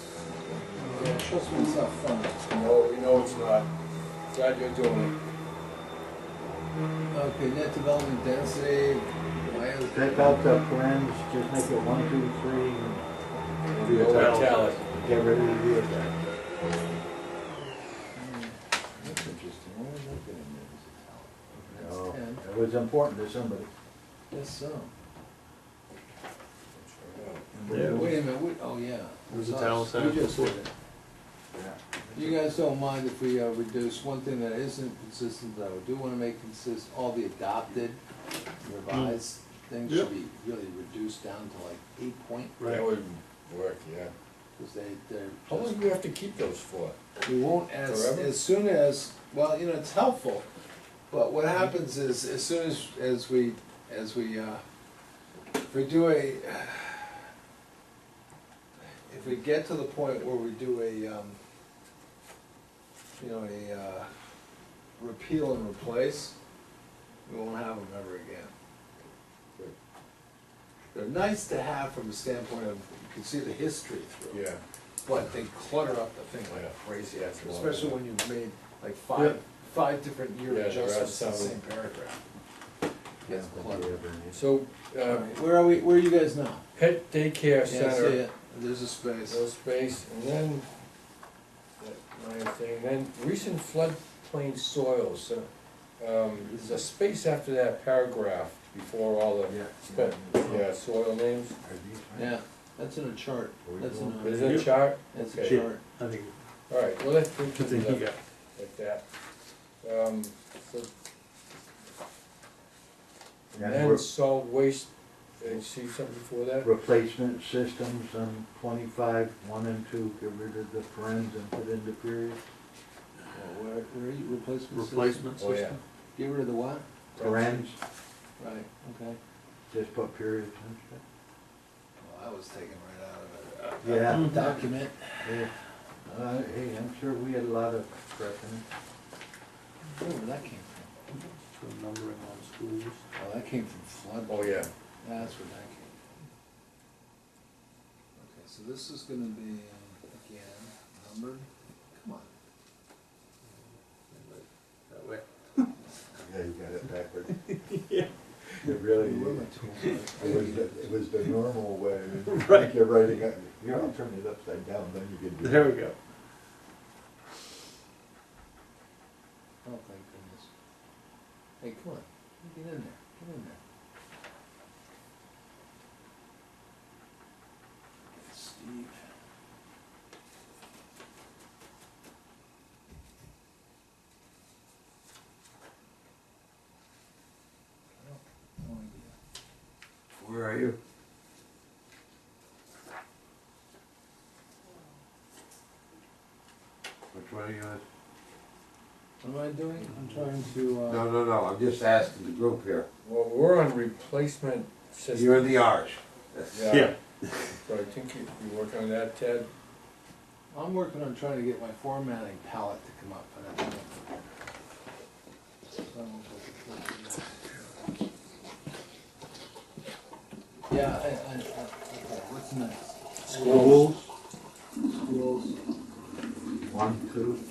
Yeah, trust me, it's not fun. No, we know it's not. Glad you're doing Okay, net development density, why is? Take out the plans, just make it one, two, three, it. The old italic. and get rid of the rear deck. Hmm, That's interesting, why is that getting there? No, Ten. It Oh, was important to somebody. Yes, so. Yeah. Wait a minute, we, oh, yeah. Where's the Us. town center? We just did it. Yeah. You guys don't mind if we uh, reduce one thing that isn't consistent, though, do wanna make consist, all the adopted, revised things should be really reduced down to like eight point, That would work, yeah. cause they, they're How long just- do we have to keep those for? We won't as, Forever? as soon as, well, you know, it's helpful, but Mm-hmm. what happens is, as soon as, as we, as we, uh, if we do a, if we get to the point where we do a, um, you know, a, uh, repeal and replace, we won't have them ever again. They're nice to have from a standpoint of, you can see the history through. Yeah. But they clutter up the thing like Yeah. crazy, Yeah, it's a lot. especially when you've made like five, five different year Yeah, there are adjustments to the some. same paragraph. Gets But cluttered. you ever need- So, uh, Alright, Where are we, where are you guys now? pet daycare Yeah, I see center, it. There's a space. no space, and then, that my thing, then recent floodplain soils. uh, Um, there's a space after that paragraph before all the, Yeah. but, yeah, soil names. Are these fine? Yeah, that's in a chart. Are we That's in doing- a, Is that a chart? that's a Okay. chart. I think, All right, well, let's do I think he it got, like that. Um, so And Then we're- solid waste, did you see something before that? replacement systems on twenty-five, one and two, get rid of the friends and put in the period. Oh, Where, where are you, replacement system? replacement Oh, yeah. system? Get rid of the what? Friends, Right, okay. just put periods instead. Well, I was taken right out of it. Yeah. Hmm, Document. Yeah. Uh, hey, I'm sure we had a lot of crap in it. Where did that came from? For numbering on schools. Oh, that came from flood. Oh, yeah. That's where that came from. Okay, so this is gonna be, uh, again, numbered, come on. That way. Yeah, you got it backwards. Yeah. It really, Where are my it tools? was, the- it was the normal way. Right. You're writing, it- you gotta turn it upside down, then you can do it. There we go. Oh, thank goodness. Hey, come on, get in there, get in there. Steve. No, no idea. Where are you? Which one are you on? What am I doing? I'm trying to, uh. No, no, no, I'm just asking the group here. Well, we're on replacement system. You're the R's. Yeah. So I think you, you work on that, Ted? I'm working on trying to get my formatting palette to come up, but I don't. Yeah, I, I, I, okay, what's next? Schools. Schools. One, two.